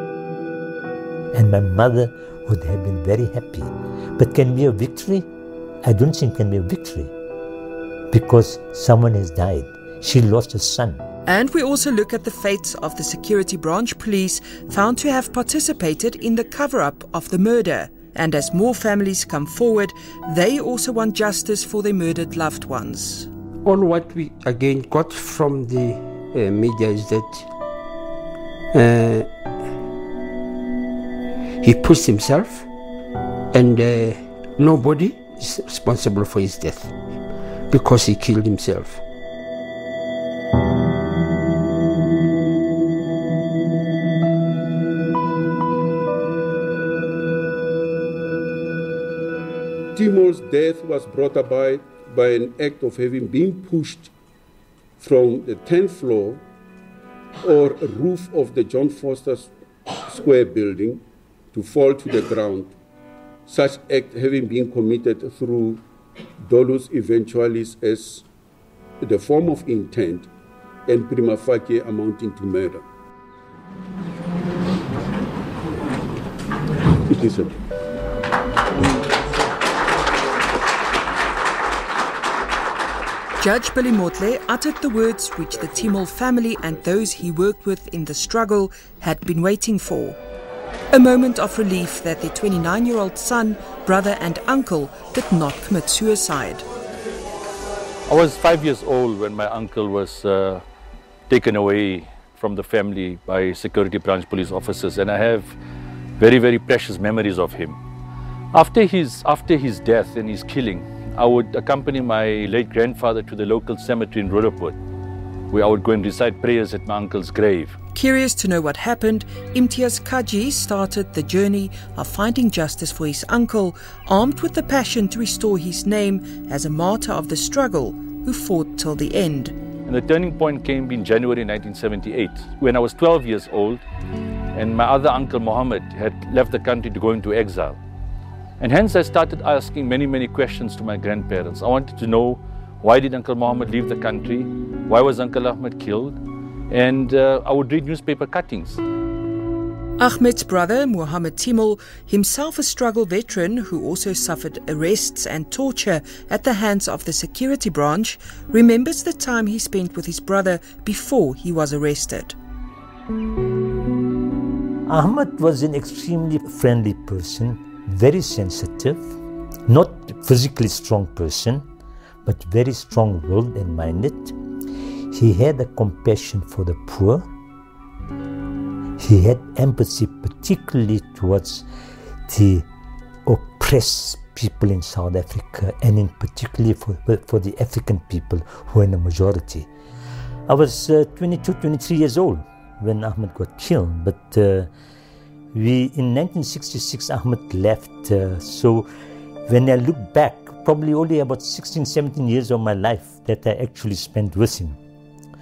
And my mother would have been very happy. But can be a victory? I don't think can be a victory because someone has died. She lost a son. And we also look at the fates of the security branch police found to have participated in the cover up of the murder. And as more families come forward, they also want justice for their murdered loved ones. All what we again got from the uh, media is that uh, he pushed himself and uh, nobody is responsible for his death because he killed himself. Death was brought about by an act of having been pushed from the 10th floor or roof of the John Vorster Square building to fall to the ground. Such act having been committed through dolus eventualis as the form of intent and prima facie amounting to murder. It is a Judge Billy Mothle uttered the words which the Timol family and those he worked with in the struggle had been waiting for. A moment of relief that their 29 year old son, brother, and uncle did not commit suicide. I was five years old when my uncle was uh, taken away from the family by security branch police officers, and I have very, very precious memories of him. After his, after his death and his killing, I would accompany my late grandfather to the local cemetery in Roodepoort, where I would go and recite prayers at my uncle's grave. Curious to know what happened, Imtiaz Cajee started the journey of finding justice for his uncle, armed with the passion to restore his name as a martyr of the struggle who fought till the end. And the turning point came in January 1978, when I was 12 years old, and my other uncle Mohammed had left the country to go into exile. And hence I started asking many, many questions to my grandparents. I wanted to know why did Uncle Muhammad leave the country? Why was Uncle Ahmed killed? And uh, I would read newspaper cuttings. Ahmed's brother, Muhammad Timol, himself a struggle veteran who also suffered arrests and torture at the hands of the security branch, remembers the time he spent with his brother before he was arrested. Ahmed was an extremely friendly person very sensitive, not physically strong person, but very strong-willed and minded. He had a compassion for the poor. He had empathy, particularly towards the oppressed people in South Africa, and in particularly for, for the African people who are in the majority. I was uh, 22, 23 years old when Ahmed got killed, but uh, we, in 1966, Ahmed left. Uh, so when I look back, probably only about 16, 17 years of my life that I actually spent with him.